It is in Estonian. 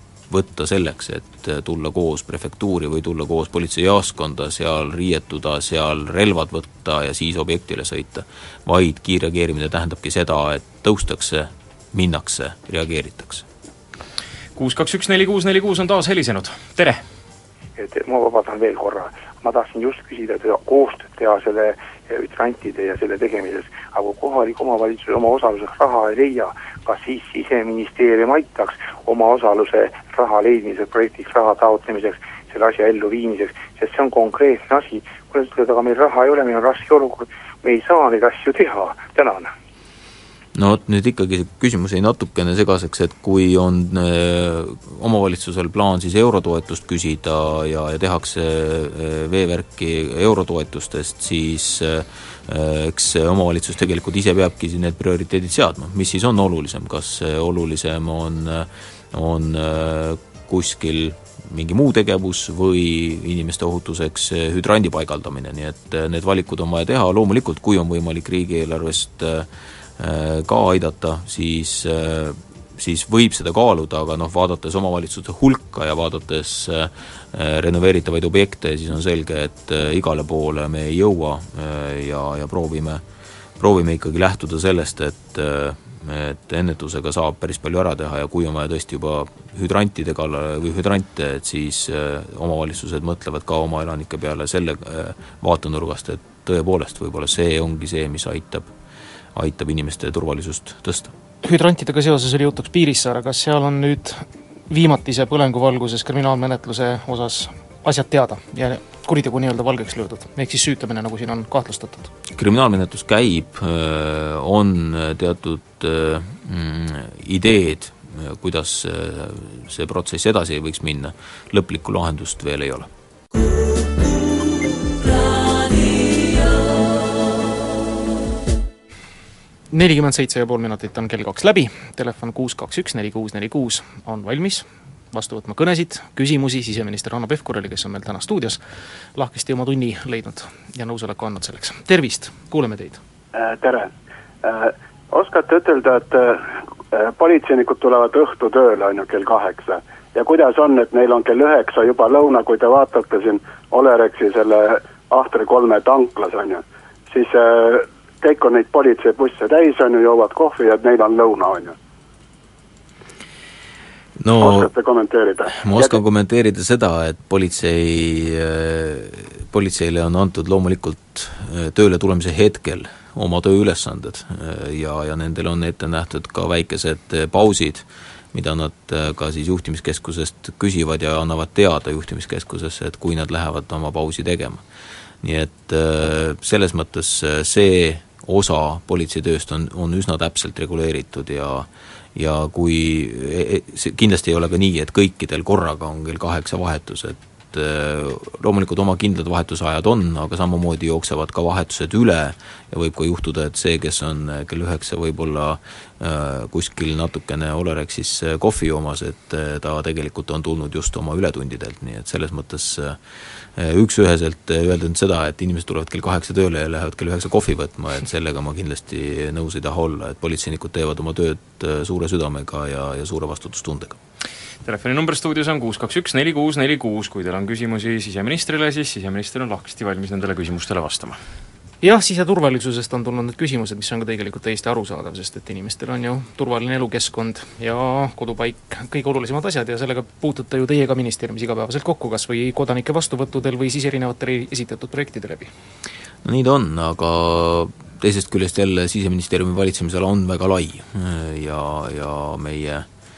võtta selleks, et äh, tulla koos prefektuuri või tulla koos politseijaoskonda, seal riietuda, seal relvad võtta ja siis objektile sõita, vaid kiirreageerimine tähendabki seda, et tõustakse, minnakse, reageeritakse. kuus kaks üks neli kuus neli kuus on taas helisenud, tere! Et ma vabandan veel korra, ma tahtsin just küsida, teha koostööd teha selle grantide ja selle tegemises, aga kui kohalik omavalitsus oma osaluseks raha ei leia, kas siis Siseministeerium aitaks oma osaluse raha leidmiseks, projektiks raha taotlemiseks, selle asja elluviimiseks, sest see on konkreetne asi, kui nad ütlevad, aga meil raha ei ole, meil on raske olukord, me ei saa neid asju teha, tänan no vot, nüüd ikkagi küsimus jäi natukene segaseks, et kui on öö, omavalitsusel plaan siis eurotoetust küsida ja, ja tehakse öö, veevärki eurotoetustest, siis öö, eks omavalitsus tegelikult ise peabki siin need prioriteedid seadma, mis siis on olulisem, kas olulisem on, on kuskil mingi muu tegevus või inimeste ohutuseks hüdrandi paigaldamine, nii et need valikud on vaja teha, loomulikult kui on võimalik riigieelarvest ka aidata, siis siis võib seda kaaluda, aga noh, vaadates omavalitsuste hulka ja vaadates renoveeritavaid objekte, siis on selge, et igale poole me ei jõua ja, ja proovime, proovime ikkagi lähtuda sellest, et et ennetusega saab päris palju ära teha ja kui on vaja tõesti juba hüdrantide kallale või hüdraante, et siis omavalitsused mõtlevad ka oma elanike peale selle vaatenurgast, et tõepoolest, võib-olla see ongi see, mis aitab, aitab inimeste turvalisust tõsta. Hüdrantidega seoses oli jutuks Piirissaare, kas seal on nüüd viimatise põlengu valguses kriminaalmenetluse osas asjad teada ja kuritegu nii-öelda valgeks löödud, ehk siis süütamine, nagu siin on kahtlustatud? kriminaalmenetlus käib, on teatud mm, ideed, kuidas see protsess edasi võiks minna, lõplikku lahendust veel ei ole nelikümmend seitse ja pool minutit on kell kaks läbi, telefon kuus kaks üks neli kuus neli kuus on valmis vastu võtma kõnesid, küsimusi siseminister Hanno Pevkurile, kes on meil täna stuudios, lahkesti oma tunni leidnud ja nõusoleku andnud selleks. tervist, kuuleme teid äh,! Tere äh,! Oskate ütelda, et äh, politseinikud tulevad õhtutööle, on ju, kell kaheksa ja kuidas on, et neil on kell üheksa juba lõuna, kui te vaatate siin Olerexi selle Ahtre kolme tanklas, on ju, siis kõik on neid politseibusse täis, on ju, joovad kohvi ja neil on lõuna, on ju no oskate kommenteerida? ma oskan kommenteerida seda, et politsei, äh, politseile on antud loomulikult äh, tööle tulemise hetkel oma tööülesanded äh, ja, ja nendel on ette nähtud ka väikesed pausid, mida nad ka siis juhtimiskeskusest küsivad ja annavad teada juhtimiskeskusesse, et kui nad lähevad oma pausi tegema. nii et selles mõttes see osa politseitööst on, on üsna täpselt reguleeritud ja ja kui, e, e, see kindlasti ei ole ka nii, et kõikidel korraga on kell kaheksa vahetus, et loomulikult oma kindlad vahetusajad on, aga samamoodi jooksevad ka vahetused üle ja võib ka juhtuda, et see, kes on kell üheksa võib-olla kuskil natukene Olerexis kohvi joomas, et ta tegelikult on tulnud just oma ületundidelt, nii et selles mõttes üks-üheselt öelda nüüd seda, et inimesed tulevad kell kaheksa tööle ja lähevad kell üheksa kohvi võtma, et sellega ma kindlasti nõus ei taha olla, et politseinikud teevad oma tööd suure südamega ja, ja suure vastutustundega telefoninumber stuudios on kuus kaks üks neli kuus neli kuus, kui teil on küsimusi siseministrile, siis siseminister on lahkesti valmis nendele küsimustele vastama jah, siseturvalisusest on tulnud need küsimused, mis on ka tegelikult täiesti arusaadav, sest et inimestel on ju turvaline elukeskkond ja kodupaik kõige olulisemad asjad ja sellega puutute ju teie ka ministeeriumis igapäevaselt kokku, kas või kodanike vastuvõttudel või siis erinevatele esitatud projektide läbi? no nii ta on, aga teisest küljest jälle Siseministeeriumi valitsemisala on väga lai ja, ja meie